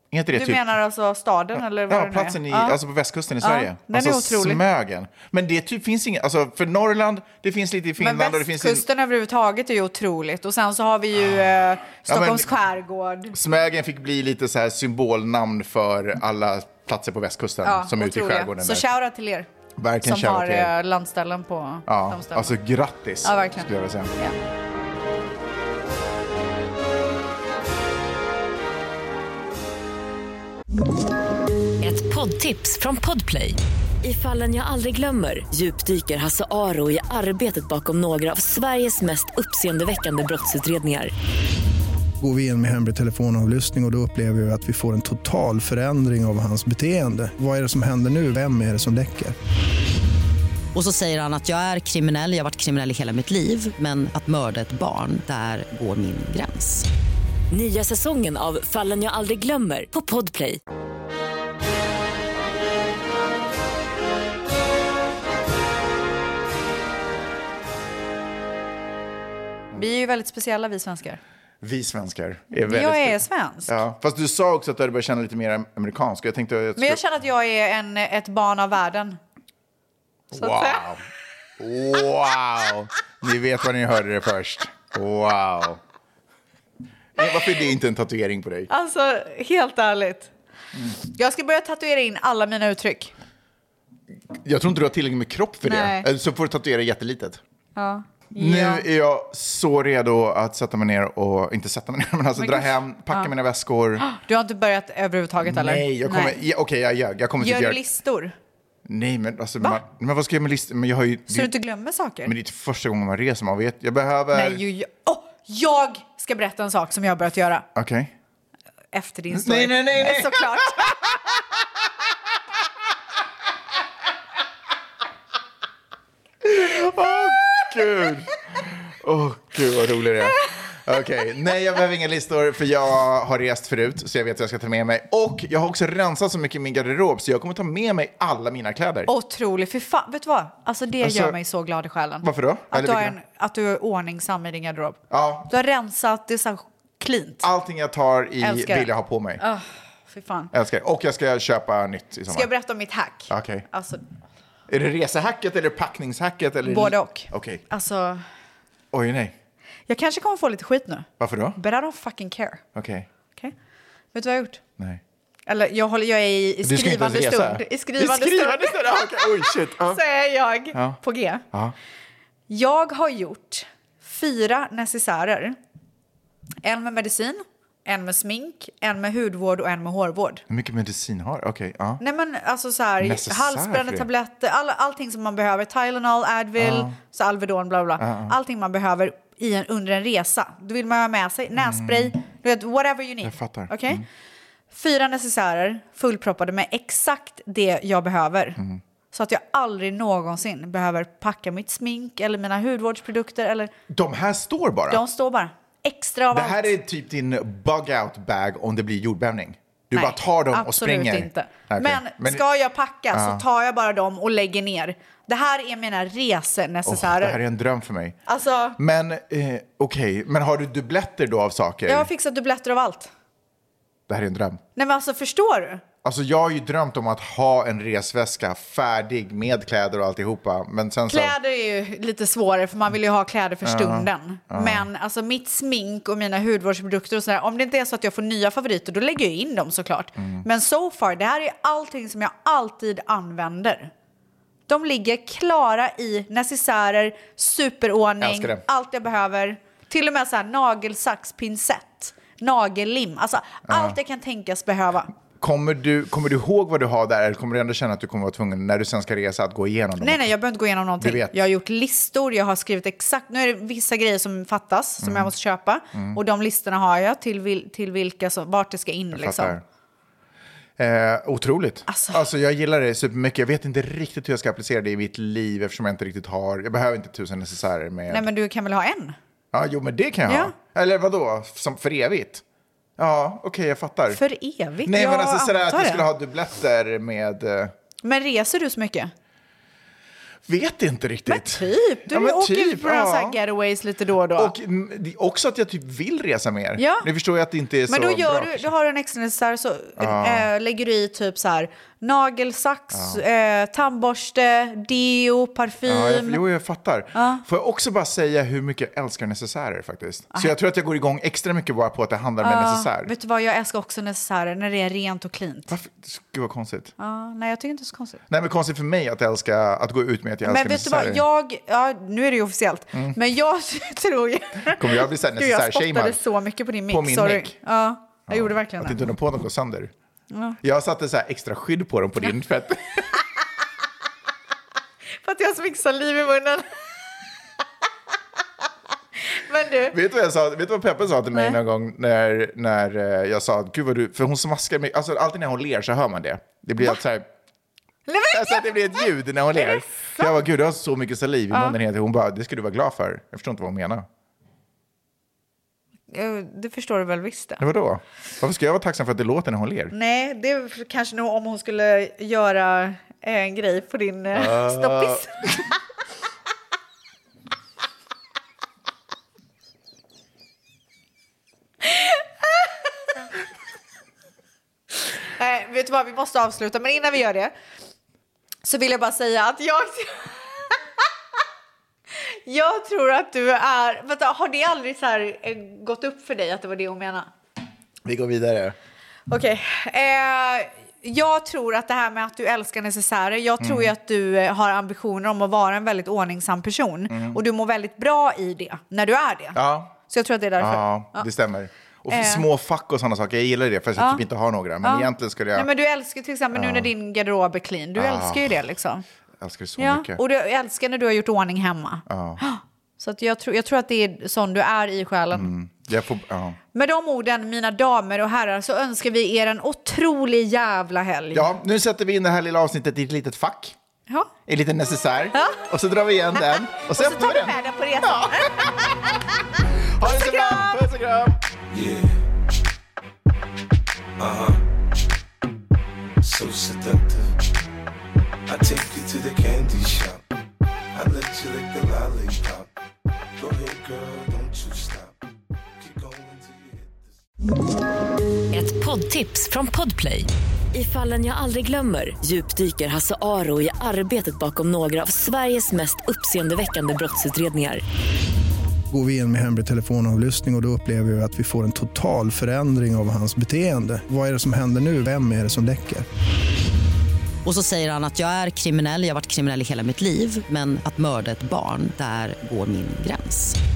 Är inte det Du typ... menar alltså staden eller vad Ja, det nu platsen är? i, Ja. alltså på västkusten i Sverige. den alltså är otrolig. Smögen. Men det typ finns inget, alltså för Norrland, det finns lite i Men Finland och det finns Ah. i... västkusten överhuvudtaget är ju otroligt. Och sen så har vi ju eh, Stockholms skärgård. Smögen fick bli lite så här symbolnamn för alla platser på västkusten Ja, som är ute i otroliga. skärgården. Så där. shoutout till er Verkligen som har shoutout till er. eh, landställen på ja, de ställena. alltså grattis Ja, verkligen. skulle jag vilja säga. Ja. Ett poddtips från Podplay. I fallen jag aldrig glömmer djupdyker Hasse Aro i arbetet bakom några av Sveriges mest uppseendeväckande brottsutredningar. Går vi in med hemlig telefonavlyssning och, och då upplever vi att vi får en total förändring av hans beteende. Vad är det som händer nu? Vem är det som läcker? Och så säger han att jag är kriminell, jag har varit kriminell i hela mitt liv men att mörda ett barn, där går min gräns. Nya säsongen av Fallen jag aldrig glömmer på Podplay. Vi är ju väldigt speciella vi svenskar. Vi svenskar är väldigt... Jag är svensk. Ja, fast du sa också att du hade börjat känna lite mer amerikansk. Jag tänkte att jag Men jag skulle- känner att jag är en, ett barn av världen. Så att säga. Wow. Wow. Ni vet var ni hörde det först. Wow. Men Varför är det inte en tatuering på dig? Alltså, helt ärligt. Mm. Jag ska börja tatuera in alla mina uttryck. Jag tror inte du har tillräckligt med kropp för Nej. det. Eller så får du tatuera jättelitet. Ja. Nu är jag så redo att sätta mig ner och, inte sätta mig ner, men alltså Men dra gud. hem, packa mina väskor. Du har inte börjat överhuvudtaget eller? Nej, jag kommer, ja, okej jag ljög. Jag kommer Gör till du Björk. listor? Nej, men alltså, man, men vad ska jag göra med listan? Men jag har ju, Så det, du inte glömmer saker? men det är inte första gången man reser, man vet. Jag behöver... Nej, ju, oh, jag ska berätta en sak som jag har börjat göra Okej. efter din story. Nej, nej, nej, nej. Såklart. Gud! Åh, gud vad rolig det är. Okej, nej jag behöver inga listor för jag har rest förut så jag vet vad jag ska ta med mig. Och jag har också rensat så mycket i min garderob så jag kommer ta med mig alla mina kläder. Otroligt. För fan, vet du vad? Alltså det Alltså- gör mig så glad i själen. Varför då? Att, Eller du, har vilken- en, att du är ordningsam i din garderob. Ja. Du har rensat, det är så här cleant. Allting jag tar i Älskar det. vill jag ha på mig. Fy fan. Älskar det. Och jag ska köpa nytt i Ska jag sommar. berätta om mitt hack? Okej. Alltså, Är det resehacket eller packningshacket? Eller... både och. Okej. Alltså, Oj, nej. jag kanske kommer få lite skit nu. Varför då? But I don't fucking care. Okej. Okej? Vet du vad jag har gjort? Nej. Eller jag, håller, jag är i, i Du ska inte ens skrivande resa. stund. I skrivande, I skrivande stund stund? Ah, okej. Oj, shit. Ja. så är jag Ja. på G. Ja. Jag har gjort fyra necessärer. En med medicin, en med smink, en med hudvård och en med hårvård. Hur mycket medicin har Okej, ja. Nej men alltså så här, Necessär för halsbrännande det. tabletter, all, allting som man behöver. Tylenol, Advil, så Alvedon, bla bla. bla. Allting man behöver i en, under en resa. Då vill man ha med sig nässpray, du vet, whatever you need. Mm. Jag fattar. Mm. Okej? Fyra necessärer fullproppade med exakt det jag behöver. Mm. Så att jag aldrig någonsin behöver packa mitt smink eller mina hudvårdsprodukter. Eller, De här står bara. De står bara extra av Det allt. här är typ din bug-out bag om det blir jordbävning. Du Nej, bara tar dem och absolut springer. Inte. Okej. Men, ska jag packa så tar jag bara dem och lägger ner. Det här är mina Åh, det här resenecessärer. är en dröm för mig. Alltså, Men eh, okej, men har du dubbletter då av saker? jag har fixat dubbletter av allt. Det här är en dröm. Nej men alltså förstår du? Alltså jag har ju drömt om att ha en resväska färdig med kläder och alltihopa. Men sen så... Kläder är ju lite svårare för man vill ju ha kläder för stunden. Men alltså mitt smink och mina hudvårdsprodukter och sådär. Om det inte är så att jag får nya favoriter då lägger jag in dem såklart. Mm. Men so far, det här är allting som jag alltid använder. De ligger klara i necessärer, superordning, Älskar det. allt jag behöver. Till och med så här nagelsax, pincett, nagellim. Alltså allt jag kan tänkas behöva. Kommer du, kommer du ihåg vad du har där eller kommer du ändå känna att du kommer vara tvungen när du sen ska resa att gå igenom dem? Nej, nej, jag behöver inte gå igenom någonting. Du vet. Jag har gjort listor, jag har skrivit exakt. Nu är det vissa grejer som fattas Mm. som jag måste köpa. Och de listorna har jag till, vil, till vilka som, vart det ska in. Jag Liksom. fattar. Eh, otroligt. Alltså. Alltså. jag gillar det supermycket. Jag vet inte riktigt hur jag ska applicera det i mitt liv eftersom jag inte riktigt har... Jag behöver inte tusen necessärer med... Nej, men du kan väl ha en? Ja, jo, men det kan jag Ja. ha. Eller vadå? Som för evigt? Ja, okej, jag fattar. För evigt? Nej, jag men alltså sådär antar att jag det. skulle ha dubbletter med... eh, Men reser du så mycket? vet inte riktigt. Men typ, du Ja, men åker ju typ, på några så ja. här getaways lite då och då. Och mm, det- också att jag typ vill resa mer. Ja. Nu förstår jag att det inte är men så då gör bra. du, du har en extra necessär så eh, lägger du i typ så här nagelsax, eh, tandborste, deo, Ja, jag, parfym. jo, jag fattar. Får jag också bara säga hur mycket jag älskar necessärer faktiskt? Så jag tror att jag går igång extra mycket bara på att det handlar om en necessär. Ah. Vet du vad, jag älskar också necessärer när det är rent och klint. Varför? Gud vad konstigt. Ja, nej, jag tycker inte det är så konstigt. Nej, men konstigt för mig att älska, att gå ut med att jag Men älskar vet du vad, necessärer. jag, ja, nu är det ju officiellt, men jag tror ju... Kommer jag bli Alltså, så här Gud, jag spottade necessärshamead? så mycket på din mick. På min sorry. mick? Ja, jag gjorde verkligen Att det. inte undra på att de går sönder. Jag satte så här extra skydd på dem på din för att För att jag har så mycket saliv i munnen. men du, Vet du vad, jag sa, vet du vad Peppe sa till mig någon gång när, när eh, jag sa att gud vad du, för hon smaskar mig, alltså alltid när hon ler så hör man det. Det blir att så här, nej, men- alltså att det blir ett ljud när hon ler. Jag var gud du har så mycket saliv i munnen hela tiden. Hon bara, det ska du vara glad för. Jag förstår inte vad hon menar. Eh, det förstår du väl visst det. Det var då. Varför ska jag vara tacksam för att det låter när hon ler? Nej, det är kanske nog om hon skulle göra eh, en grej på din uh. snoppis. Nej, Eh, vet du vad, vi måste avsluta. Men innan vi gör det så vill jag bara säga att jag... jag tror att du är... Vänta, har det aldrig så här eh, gått upp för dig att det var det hon menade? Vi går vidare. Okej. Eh, jag tror att det här med att du älskar necessärer, jag tror ju Mm. att du eh, har ambitioner om att vara en väldigt ordningsam person. Och du mår väldigt bra i det, när du är det. Mm. Ja, Så jag tror att det är därför. ja det stämmer. Och Eh. små fack och sådana saker, jag gillar det fast jag typ inte har några. Men egentligen skulle jag Nej, men du älskar till exempel nu när din garderob är clean, du älskar ju det liksom. älskar det så Ja. mycket. Och du älskar när du har gjort ordning hemma. Så att jag, tror, jag tror att det är sån du är i själen. Jag får, ja. Med de orden, mina damer och herrar, så önskar vi er en otrolig jävla helg. ja, nu sätter vi in det här lilla avsnittet i ett litet fack. Ja. en liten necessär. Ja. Och så drar vi igen den. Och så, Och så öppnar tar vi vi den. med den på resan. Ha det så bra! Puss och kram! so seductive. I take you to the candy shop. I let you lick the lollipop. Go ahead, girl, don't you stop. Keep going till you hit the Ett poddtips från Podplay. I fallen jag aldrig glömmer djupdyker Hasse Aro i arbetet bakom några av Sveriges mest uppseendeväckande brottsutredningar. Går vi in med hemlig telefonavlyssning och, och då upplever vi att vi får en total förändring av hans beteende. Vad är det som händer nu? Vem är det som läcker? Och så säger han att jag är kriminell, jag har varit kriminell i hela mitt liv men att mörda ett barn, där går min gräns.